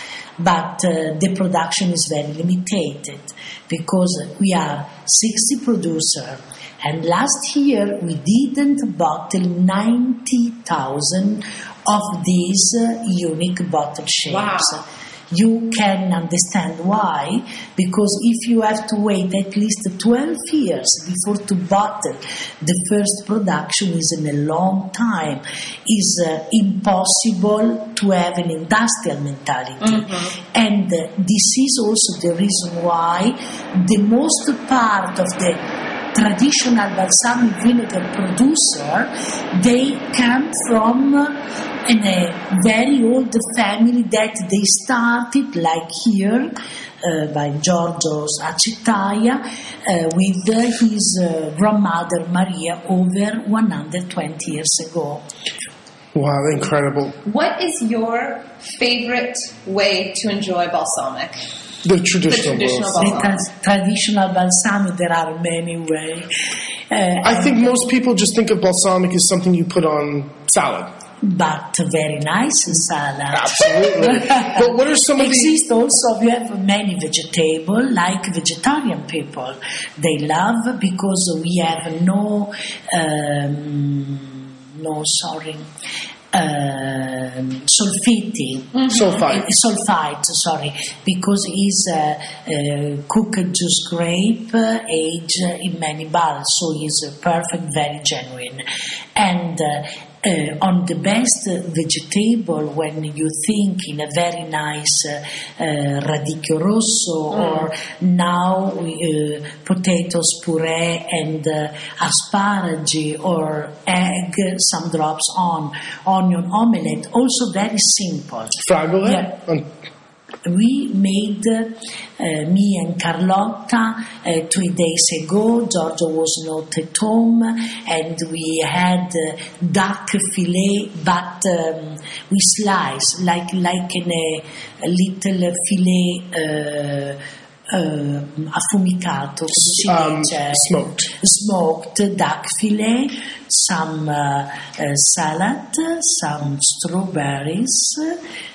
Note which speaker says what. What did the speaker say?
Speaker 1: But uh, the production is very limited because we are 60 producer and last year we didn't bottle 90,000 of these uh, unique bottle shapes.
Speaker 2: Wow.
Speaker 1: You can understand why, because if you have to wait at least 12 years before to bottle the first production is in a long time, is uh, impossible to have an industrial mentality. And uh, this is also the reason why the most part of the traditional balsamic vinegar producer, they come from uh, in a very old family that they started like here uh, by Giorgio Acetaia uh, with uh, his uh, grandmother Maria over 120 years ago.
Speaker 3: Wow, incredible.
Speaker 2: What is your favorite way to enjoy balsamic?
Speaker 3: The traditional, the
Speaker 2: traditional
Speaker 3: ones.
Speaker 1: The tra- traditional balsamic, there are many ways. Uh,
Speaker 3: I think most people just think of balsamic as something you put on salad.
Speaker 1: But very nice salad.
Speaker 3: Absolutely. but what are some of the
Speaker 1: Exist also, we have many vegetable, like vegetarian people. They love because we have no, um, no, sorry, um, sulfite.
Speaker 3: sulfite?
Speaker 1: Uh, sulfite, sorry, because it's uh, uh, cooked juice grape, uh, aged in many barrels, so it's uh, perfect, very genuine. And uh, on the best vegetable, when you think in a very nice uh, uh, radicchio rosso or now uh, potatoes puree and uh, asparagi or egg, some drops on onion omelette, also very simple.
Speaker 3: Fragole?
Speaker 1: Yeah. We made, uh, me and Carlotta, uh, three days ago. Giorgio was not at home, and we had uh, duck fillet, but um, we slice like like in a, a little fillet. Uh, uh, affumicato,
Speaker 3: Um, smoked.
Speaker 1: smoked duck fillet, some uh, uh, salad, some strawberries,